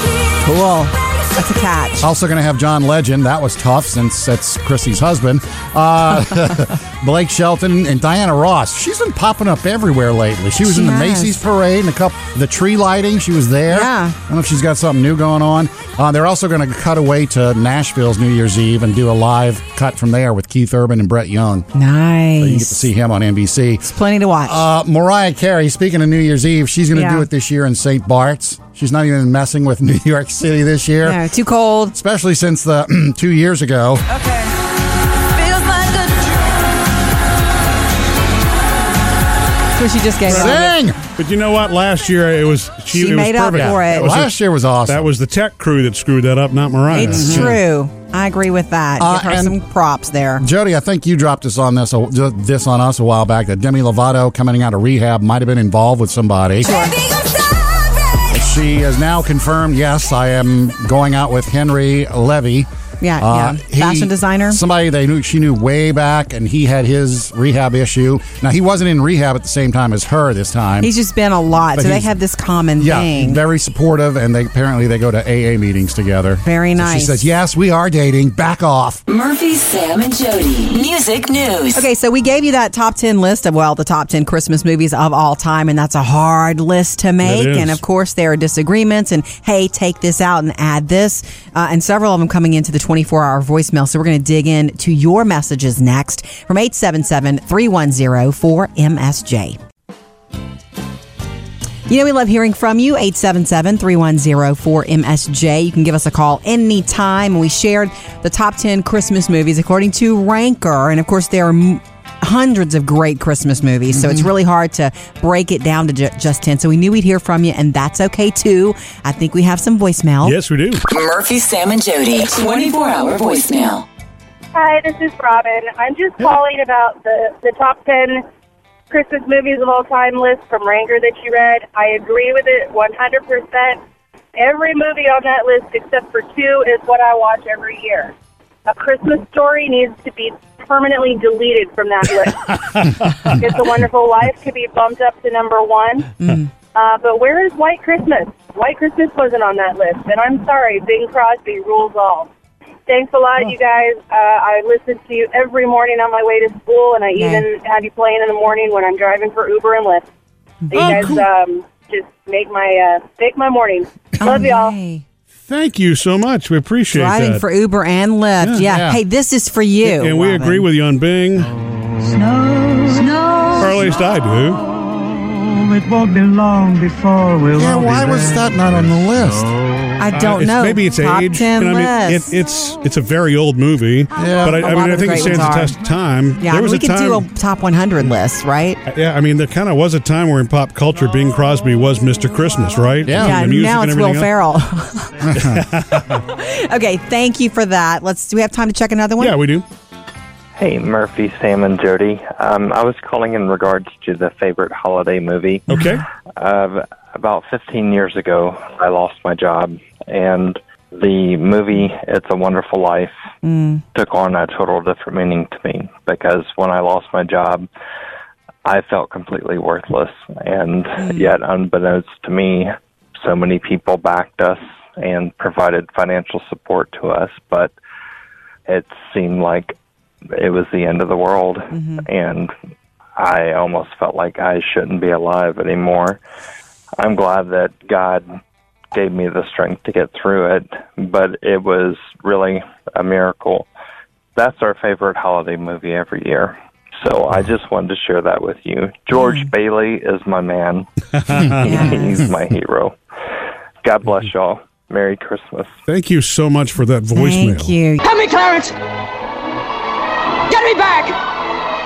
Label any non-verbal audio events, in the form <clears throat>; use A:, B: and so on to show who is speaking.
A: Cool. That's a catch.
B: Also going to have John Legend. That was tough since that's Chrissy's husband. Uh, <laughs> Blake Shelton and Diana Ross. She's been popping up everywhere lately. She was
A: She
B: in the
A: has.
B: Macy's parade and a couple the tree lighting. She was there.
A: Yeah.
B: I don't know if she's got something new going on. Uh, they're also going to cut away to Nashville's New Year's Eve and do a live cut from there with Keith Urban and Brett Young.
A: Nice.
B: You get to see him on NBC.
A: It's plenty to watch.
B: Uh, Mariah Carey, speaking of New Year's Eve, she's going to
A: Yeah.
B: do it this year in St. Bart's. She's not even messing with <laughs> New York City this year
A: no, too cold.
B: especially since the <clears throat> two years ago.
A: That's what she just gave. us.
B: Sing!
C: But you know what? Last year it was she,
A: She
C: it was
A: made up
C: perfect.
A: for it.
C: That was,
B: Last year was awesome.
C: that was the tech crew that screwed that up, not Mariah.
A: It's true. I agree with that.
B: Mm-hmm. Uh,
A: Give her
B: and-
A: some props there.
B: Jody, I think you dropped us on this uh, this on us a while back that Demi Lovato coming out of rehab might have been involved with somebody. She has now confirmed, yes, I am going out with Henry Levy.
A: Yeah, yeah.
B: Uh,
A: Fashion designer.
B: Somebody they knew she knew way back and he had his rehab issue. Now he wasn't in rehab at the same time as her this time.
A: He's just been a lot,
B: But
A: so they
B: he's-
A: have this common
B: Yeah,
A: thing.
B: very supportive, and they apparently they go to AA meetings together.
A: Very
B: So
A: nice.
B: she says, "Yes, we are dating. Back off."
D: Murphy, Sam, and Jody. Music news.
A: Okay, so we gave you that top 10 list of, well, the top 10 Christmas movies of all time, and that's a hard list to make.
C: is.
A: And of course, there are disagreements, and hey, take this out and add this, uh, and several of them coming into the 24 hour voicemail. So we're going to dig in to your messages next from 877 310 4MSJ. You know, we love hearing from you, 877 310 4MSJ. You can give us a call anytime. We shared the top 10 Christmas movies according to Ranker. And of course, there are m- hundreds of great Christmas movies. So it's really hard to break it down to ju- just 10. So we knew we'd hear from you, and that's okay too. I think we have some voicemail.
C: Yes, we do.
D: Murphy, Sam, and Jody. 24 hour voicemail.
E: Hi, this is Robin. I'm just calling about the, the top 10 Christmas movies of all time list from Ranger that you read. I agree with it 100%. Every movie on that list, except for two, is what I watch every year. A Christmas story needs to be permanently deleted from that list. it's a Wonderful Life could be bumped up to number one. Uh, but where is White Christmas? White Christmas wasn't on that list, and I'm sorry, Bing Crosby rules all. Thanks a lot, you guys. Uh, I listen to you every morning on my way to school, and I even have you playing in the morning when I'm driving for Uber and Lyft. So
A: Oh,
E: you guys um, just make my uh, make my morning.
A: Oh,
E: Love y'all.
A: Hey.
C: Thank you so much. We appreciate
A: Driving
C: that.
A: for Uber and Lyft. Yeah.
B: Yeah.
A: Hey, this is for you.
C: and we
A: Robin.
C: agree with you on Bing, or at least I do.
F: It won't be long before we'll
B: Yeah, why was that not on the list?
A: I don't
C: uh, It's-
A: know.
C: Maybe it's
A: Top
C: age.
A: Ten
C: and I mean, it,
A: list.
C: it's it's a very old movie.
B: Yeah.
C: But I, I
A: lot
B: A
C: mean, I
A: of the
C: think it
A: great
C: stands the
A: ones are.
C: test of time.
A: yeah,
C: there was
A: we
C: a
A: could
C: time.
A: do a top 100 list, right?
C: yeah, I mean, there kind of was a time where in pop culture, Bing Crosby was Mr. Christmas, right?
B: Yeah.
C: And
A: yeah,
C: the music
A: now
C: and
A: it's Will
C: everything else.
A: Ferrell. <laughs> okay, thank you for that. Let's. Do we have time to check another one?
C: Yeah, we do.
G: Hey, Murphy, Sam, and Jody. Um, I was calling in regards to the favorite holiday movie.
A: <laughs>
C: Okay.
G: Uh, about 15 years ago, I lost my job, and the movie It's a Wonderful Life took on a total different meaning to me because when I lost my job, I felt completely worthless. And yet, unbeknownst to me, so many people backed us and provided financial support to us, but it seemed like it was the end of the world. And I almost felt like I shouldn't be alive anymore. I'm glad that God gave me the strength to get through it, but it was really a miracle. That's our favorite holiday movie every year. So I just wanted to share that with you. George Bailey is my man.
A: Yes.
G: He's my hero. God bless y'all. Merry Christmas.
C: Thank you so much for that voicemail.
A: Thank you.
F: Help me, Clarence! Get me back!